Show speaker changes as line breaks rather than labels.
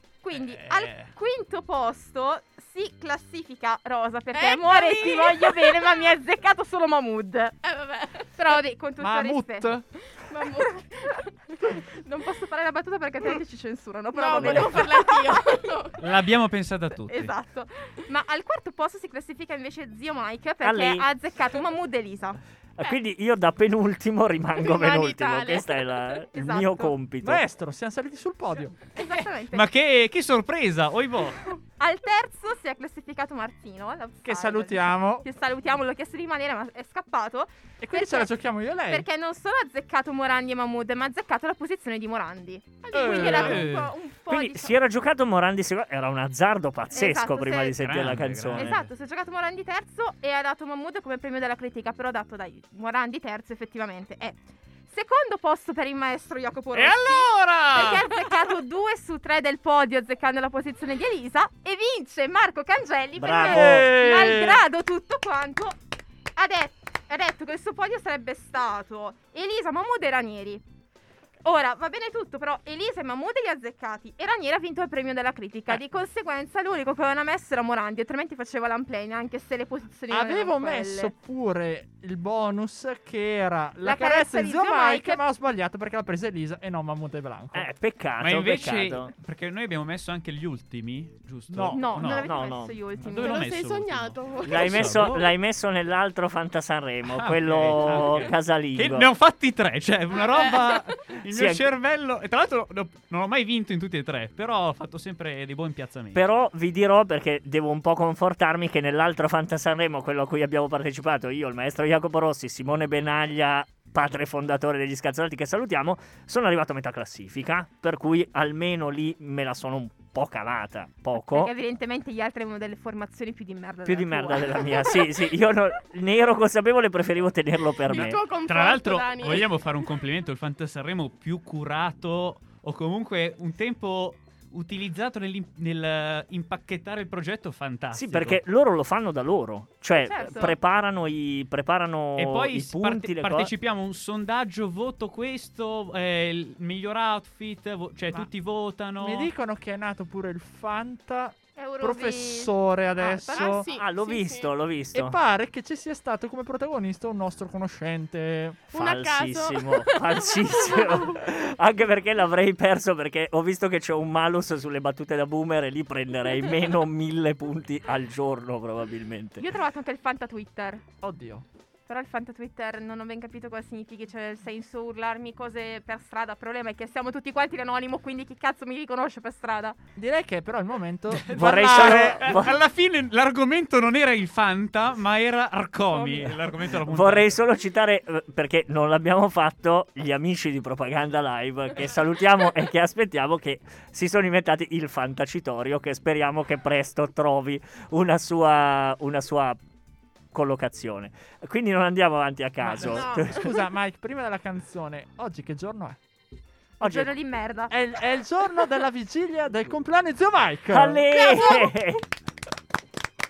Quindi
Eh.
al quinto posto si classifica Rosa
Eh,
perché
Eccomi!
amore ti voglio bene ma mi ha azzeccato solo Mahmood.
Eh, vabbè.
Però vabbè, con tutto
Ma
il rispetto.
Mut,
Mamma.
non posso fare la battuta perché altrimenti ci censurano. Però
No,
va bene.
volevo farla io.
L'abbiamo pensata tutti.
Esatto. Ma al quarto posto si classifica invece zio Mike perché
Ali.
ha azzeccato Mahmood e Lisa.
Ah, Quindi io da penultimo rimango
Rimani
penultimo,
tale.
questo è la- il
Esatto.
mio compito.
maestro, siamo saliti sul podio.
Esattamente.
Ma che, che sorpresa, oibò.
Al terzo si è classificato Martino. l'outsider.
Che salutiamo.
Che salutiamo, l'ho chiesto di rimanere ma è scappato.
E quindi ce la giochiamo io e
Eh.
lei.
Perché non solo ha azzeccato Morandi e Mahmood, ma ha azzeccato la posizione di Morandi. Quindi
Eh.
era un po', un po'
Quindi
diciamo-
si era giocato Morandi secondo, era un azzardo pazzesco
Esatto,
prima
se-
di sentire la
Grande,
canzone.
grande.
Esatto, si è giocato Morandi terzo e ha dato Mahmood come premio della critica, però ha dato dai Morandi terzo effettivamente. È secondo posto per il maestro Jacopo
E
Rossi.
allora?
Perché ha azzeccato 2 su 3 del podio, azzeccando la posizione di Elisa. E vince Marco Cangelli
Bravo.
perché,
Eh.
malgrado tutto quanto, ha detto, ha detto che il suo podio sarebbe stato Elisa, Mahmood e Ranieri. Ora, va bene tutto, però Elisa e Mahmood li ha azzeccati e Ranieri ha vinto il premio della critica. Di conseguenza l'unico che aveva messo era Morandi, altrimenti faceva l'amplane, anche se le posizioni non
Avevo
erano quelle.
messo pure il bonus che era la,
La
carezza
carezza
di zio Mike,
Mike,
ma ho sbagliato perché l'ha presa Elisa e non Mammut e Blanco.
Eh, peccato,
Ma invece,
peccato.
perché noi abbiamo messo anche gli ultimi, giusto?
No.
No, non avete
no, no.
messo gli ultimi.
Dove
Te
l'ho
lo
messo
sei
l'ultimo?
sognato.
L'hai
Lo so, boh.
messo, l'hai messo nell'altro Fantasanremo,
Ah,
quello
ok, ok. Che
casalingo.
ne ho fatti tre, cioè
Eh.
una roba. Il
Sì,
mio
anche-
cervello. E tra l'altro ne ho- non ho mai vinto in tutti e tre, però ho fatto sempre dei buoni piazzamenti.
Però vi dirò perché devo un po' confortarmi che nell'altro Fantasanremo, quello a cui abbiamo partecipato io, il maestro Jacopo Rossi, Simone Benaglia, padre fondatore degli Scazzolati che salutiamo, sono arrivato a metà classifica, per cui almeno lì me la sono un po' cavata, poco.
Perché evidentemente gli altri avevano delle formazioni più di merda.
Più di
della
merda
tua.
della mia, sì, sì. Io no- ne ero consapevole, preferivo tenerlo per
Il
me.
tuo conforto,
Tra l'altro,
Dani.
vogliamo fare un complimento al Fantasarremo più curato o comunque un tempo utilizzato nell'im- nel eh, impacchettare il progetto fantastico.
Sì, perché loro lo fanno da loro, cioè
Certo.
preparano i, preparano
E poi
oh, i
si parte-
punti, le cose.
partecipiamo a un sondaggio, voto questo, eh, il miglior outfit, vo- cioè
Ma
tutti votano.
Mi dicono che è nato pure il Fanta
Eurovi-
professore adesso.
Ah, sì,
Ah, l'ho
sì,
visto, l'ho visto.
E pare che ci sia stato come protagonista un nostro conoscente.
Un a caso.
Falsissimo, falsissimo. Anche perché l'avrei perso perché ho visto che c'è un malus sulle battute da boomer e lì prenderei meno mille punti al giorno probabilmente.
Io ho trovato anche il Fanta Twitter.
Oddio.
Però il Fanta Twitter non ho ben capito cosa significhi. Cioè, nel senso, urlarmi cose per strada. Il problema è che siamo tutti quanti in anonimo, quindi chi cazzo mi riconosce per strada?
Direi che però è il momento di
Vorrei
parlare-
Eh, Alla fine l'argomento non era il Fanta, ma era Arcomi. L'argomento della puntata.
Vorrei solo citare, eh, perché non l'abbiamo fatto, gli amici di Propaganda Live che salutiamo e che aspettiamo che si sono inventati il fantacitorio che speriamo che presto trovi una sua, una sua collocazione. Quindi non andiamo avanti a caso.
no.
Scusa Mike, prima della canzone, oggi che giorno è?
Un
Oggi Eh, è-
giorno di merda.
È, il- è il giorno della vigilia del compleanno di zio Mike.
Ecco. Ale!